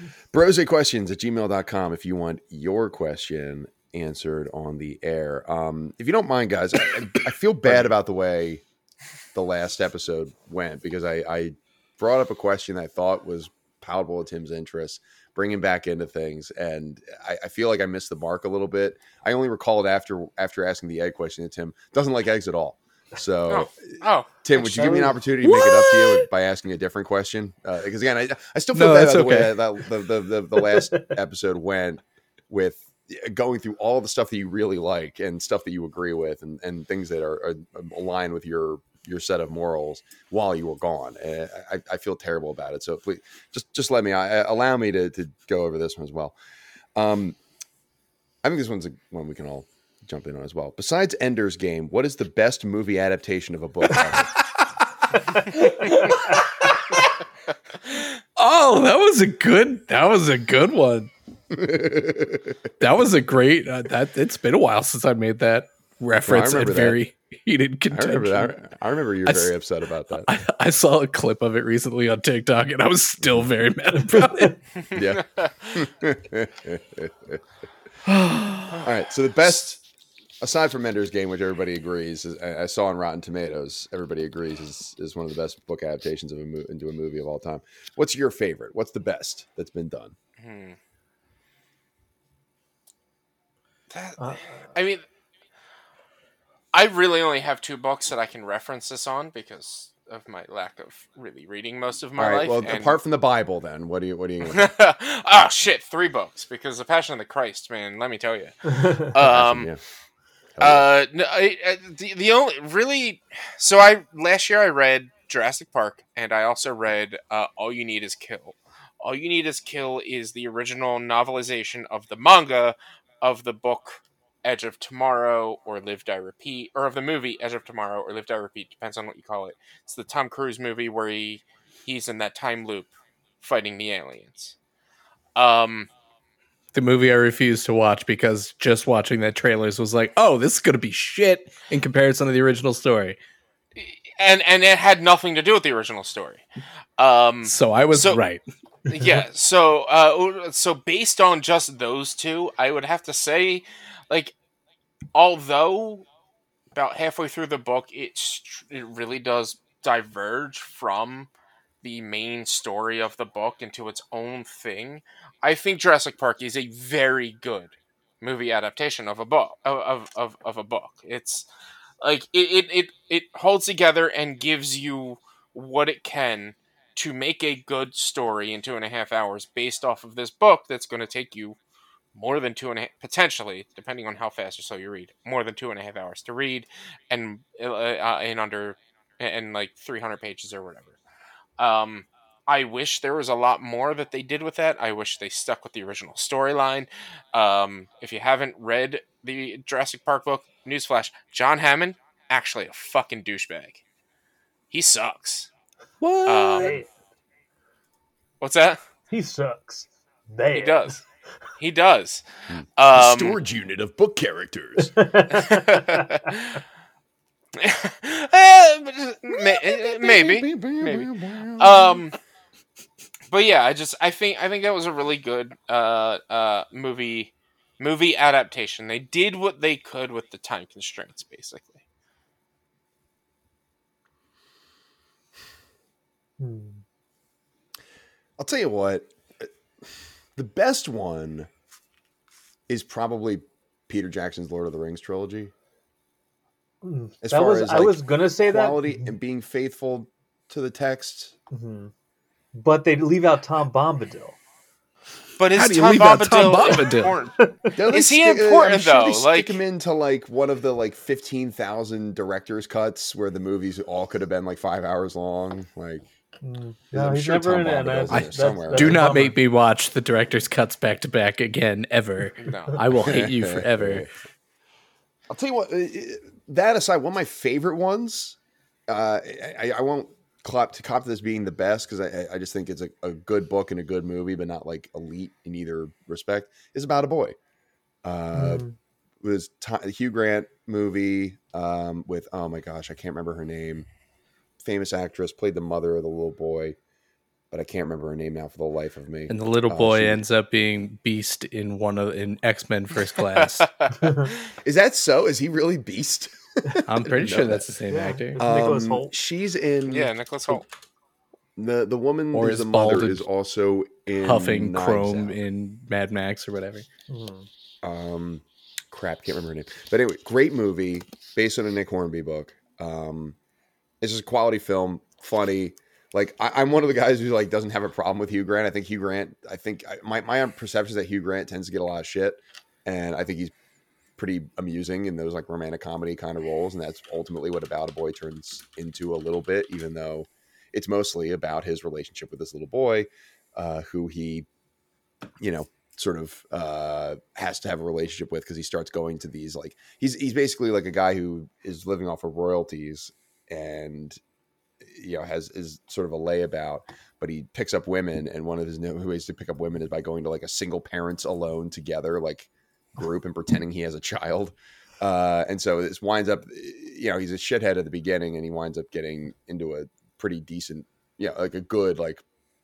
Brose questions at gmail.com if you want your question answered on the air. Um, if you don't mind, guys, I, I- feel bad about the way the last episode went because I, I brought up a question that I thought was palatable to Tim's interest, bringing back into things, and I, I feel like I missed the mark a little bit. I only recalled after after asking the egg question to Tim, doesn't like eggs at all. So, oh, uh, oh, Tim, would you give me an opportunity to make it up to you by asking a different question? Uh, because again, I, I still feel No, bad that's about the way that, the, the, the, the last episode went with uh, going through all the stuff that you really like and stuff that you agree with and, and things that are, are um, aligned with your your set of morals while you were gone. And I, I feel terrible about it. So please just just let me I, allow me to, to go over this one as well. Um, I think this one's a one we can all jump in on as well. Besides Ender's Game, what is the best movie adaptation of a book? Oh, that was a good. That was a good one. That was a great. Uh, that it's been a while since I made that reference remember at that. very heated I contention. remember, I, I remember you were I s- very upset about that. I, I saw a clip of it recently on TikTok, and I was still very mad about it. yeah. All right. So the best, aside from Ender's Game, which everybody agrees, is, I I saw on Rotten Tomatoes, everybody agrees is, is one of the best book adaptations of a mo- into a movie of all time. What's your favorite? What's the best that's been done? Hmm. That, Uh, I mean, I really only have two books that I can reference this on because of my lack of really reading most of my all right. life. Well, and- apart from the Bible, then what do you what do you? Gonna oh shit, three books because the Passion of the Christ, man. Let me tell you. Um, yeah. Uh, no, I, I, the the only really so I last year I read Jurassic Park and I also read uh, All You Need Is Kill. All You Need Is Kill is the original novelization of the manga of the book Edge of Tomorrow or Live Die Repeat or of the movie Edge of Tomorrow or Live Die Repeat depends on what you call it. It's the Tom Cruise movie where he he's in that time loop fighting the aliens. Um The movie I refused to watch because just watching that trailers was like, oh, this is gonna be shit in comparison to the original story. and and it had nothing to do with the original story. Um So I was So- right. yeah so uh so based on just those two i would have to say like although about halfway through the book it it really does diverge from the main story of the book into its own thing i think jurassic park is a very good movie adaptation of a book of of, of, a book it's like it, it it it holds together and gives you what it can to make a good story in two and a half hours based off of this book that's going to take you more than two and a half, potentially, depending on how fast or slow you read, more than two and a half hours to read, and uh, uh, in under, and like three hundred pages or whatever. Um, I wish there was a lot more that they did with that. I wish they stuck with the original storyline. Um, if you haven't read the Jurassic Park book, newsflash: John Hammond actually a fucking douchebag. He sucks. What? Um, What's that? he sucks. Bad. He does. He does. The Um, storage unit of book characters. Eh, but just- may- eh, maybe. maybe. Um, but yeah, I just I think I think that was a really good uh uh movie movie adaptation. They did what they could with the time constraints, basically. Hmm. I'll tell you what. The best one is probably Peter Jackson's Lord of the Rings trilogy. Hmm. As that far was as, I was gonna say that, Quality and being faithful to the text. Mhm. But they leave out Tom Bombadil. But is How do you Tom leave out Tom Bombadil Bombadil? important? Don't Is he stick- uh, important, I'm sure though? They stick Like- him into like one of the like fifteen thousand directors cuts where the movies all could have been like five hours long. Like Mm. Yeah, No, I'm he's sure never Tom in it. that's- that's- somewhere. that's Do not make me watch the director's cuts back to back again, ever. No. I will hate you forever. I'll tell you what. uh, uh, That aside, one of my favorite ones. Uh, I, I won't clap to cop this being the best because I, I just think it's a, a good book and a good movie, but not like elite in either respect. Is about a boy. Uh, Mm. it was Ti- Hugh Grant movie um, with oh my gosh, I can't remember her name. Famous actress played the mother of the little boy, but I can't remember her name now for the life of me. And the little Oh, boy she- ends up being Beast in one of in X Men First Class. Is that so? Is he really Beast? I'm pretty sure that's the same Yeah. actor. It's Nicholas Um, Hoult. She's in yeah, Nicholas Hoult. the the woman Or who's is the mother is also in Huffing Knives Chrome Out. in Mad Max or whatever. Mhm. um crap can't remember her name but anyway great movie based on a nick hornby book um it's just a quality film funny like I, i'm one of the guys who like doesn't have a problem with hugh grant i think hugh grant i think I, my, my perception is that hugh grant tends to get a lot of shit and i think he's pretty amusing in those like romantic comedy kind of roles and that's ultimately what about a boy turns into a little bit even though it's mostly about his relationship with this little boy uh, who he you know sort of uh, has to have a relationship with because he starts going to these like he's he's basically like a guy who is living off of royalties and you know has is sort of a layabout but he picks up women and one of his ways to pick up women is by going to like a single parents alone together like group and pretending he has a child uh, and so this winds up you know he's a shithead at the beginning and he winds up getting into a pretty decent yeah like a good like